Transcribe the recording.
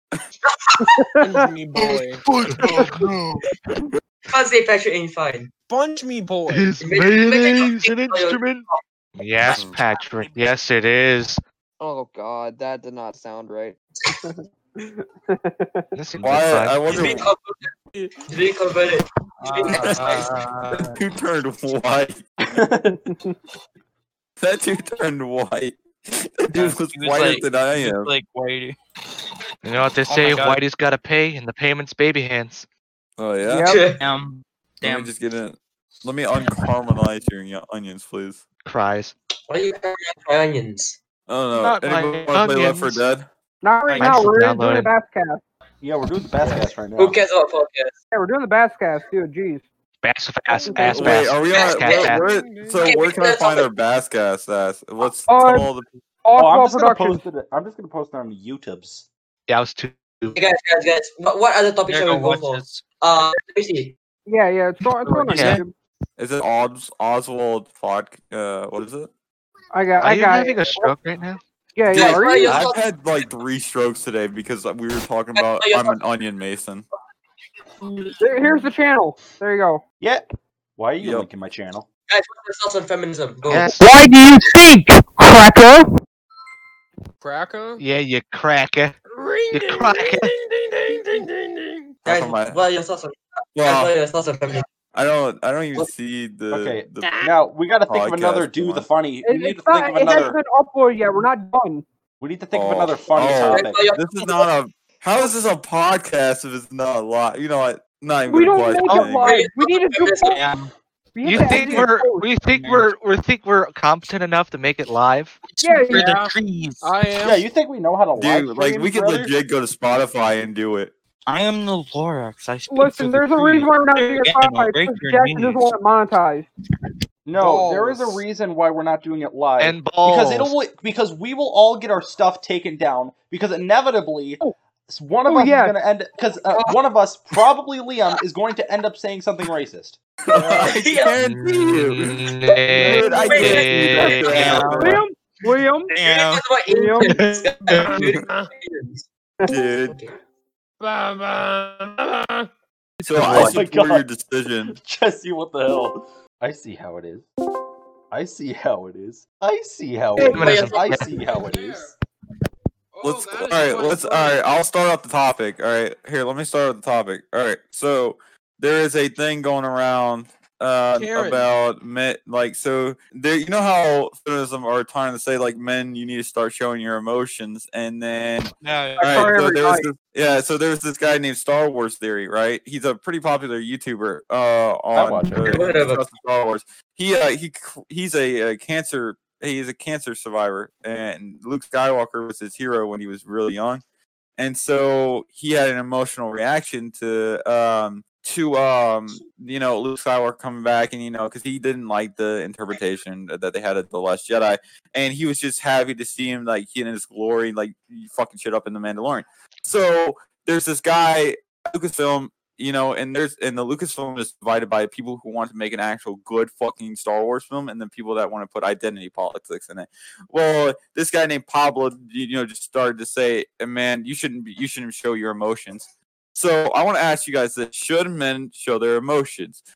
Me boy. Football, no. you can't say Patrick ain't fine. Bunch me, boy. Is mayonnaise an instrument? Yes, Patrick. Yes, it is. Oh god, that did not sound right. Why? I wonder. Be converted. ah. Uh, That dude turned white. that dude turned white. That dude was He was whiter like- than I he was am. Like whiter. You know what they Oh my say? God. Whitey's got to pay, and the payment's baby hands. Oh yeah. um, Damn. Let me just get in. Let me uncaramelize your yo- onions, please. Cries. Why are you carrying my onions? I don't know. Not my Anyone want to play Left 4 onions. Dead? Not right Mine's now. We're downloaded. doing the bass cast. Yeah, we're doing the bass cast right now. Who cares about podcast? Yeah, we're doing the bass cast, dude. Jeez. Bass, ass, ass, Wait, are we bass, on? ass, ass. Where, where, so where can I find our bass ass ass? What's On tell all the Oh, I'm Oswald just gonna Productions. post it. I'm just gonna post it on YouTube's. Yeah, I was too. Hey guys, guys, guys. What, what other topic shall we go for? Uh, let me see. Yeah, yeah. It's on, it's on Yeah. YouTube. Is it Os- Oswald Pod? Uh, what is it? I got. I you got. having it. a stroke right now? Yeah, yeah. Are you? I've had like three strokes today because we were talking about I'm an onion mason. There, here's the channel. There you go. Yeah. Why are you Yep. linking my channel? Guys, what's your thoughts on feminism? Go. Why do you think, cracker? Cracker. Yeah, you cracker. You cracker. Guys, How come I- what are your thoughts on? guys, what are Well, your thoughts on feminism? I don't. I don't even see the. Okay, The, Now we Oh, gotta think of another Podcast do the one. funny. We It- need to it's think of not, it hasn't another. been uploaded yet. We're not done. We need to think of Oh, another funny oh, topic. This is not a. How is this a podcast if it's not a lot? You know what? Not even We gonna don't question make it anything. live. We need to do Feminism. polls. We need You to think actually we're poll. we think we're we think we're competent enough to make it live? Yeah, For yeah. the trees. I am. Yeah, you think we know how to live Dude, like stream, we could brother? legit go to Spotify and do it. I am the Lorax. I speak Listen, for the there's a trees. reason why we're not doing it Yeah, Spotify. break It's because your Jackson doesn't knees. want it monetized. No, there is a Balls. reason why we're not doing it live. And Because it'll balls. because we will all get our stuff taken down because inevitably Oh. s- one of Oh, us yeah. Oh. is going to end because uh, one of us, probably Liam, is going to end up saying something racist. I guarantee you. Mm, Dude, I can't do that. William, William, Damn. William. Dude, Ba-ba-ba-ba. so I my support God. your decision. Jesse, what the hell? I see how it is. I see how it is. I see how Hey, it is. feminism. I see how it is. Let's all right. Let's all right. I'll start off the topic. All right, here. Let me start with the topic. All right. So there is a thing going around uh, Karen. about men. Like so, there. You know how feminism are trying to say like men, you need to start showing your emotions, and then No, All Sorry, right, so there was everybody. this, yeah, so there was this guy named Star Wars Theory, right? He's a pretty popular YouTuber uh, on watch him. uh, I've heard of him. discussing Star Wars. He uh, he c- he's a, uh cancer he's a cancer survivor, and Luke Skywalker was his hero when he was really young, and so he had an emotional reaction to um to um you know Luke Skywalker coming back, and you know because he didn't like the interpretation that they had of the Last Jedi, and he was just happy to see him like he in his glory, like fucking shit up in the Mandalorian. So there's this guy Lucasfilm, you know, and there's and the Lucasfilm is divided by people who want to make an actual good fucking Star Wars film, and then people that want to put identity politics in it. Well, this guy named Pablo, you you know, just started to say, "Eh, "Man, you shouldn't be, you shouldn't show your emotions." So I want to ask you guys this: Should men show their emotions,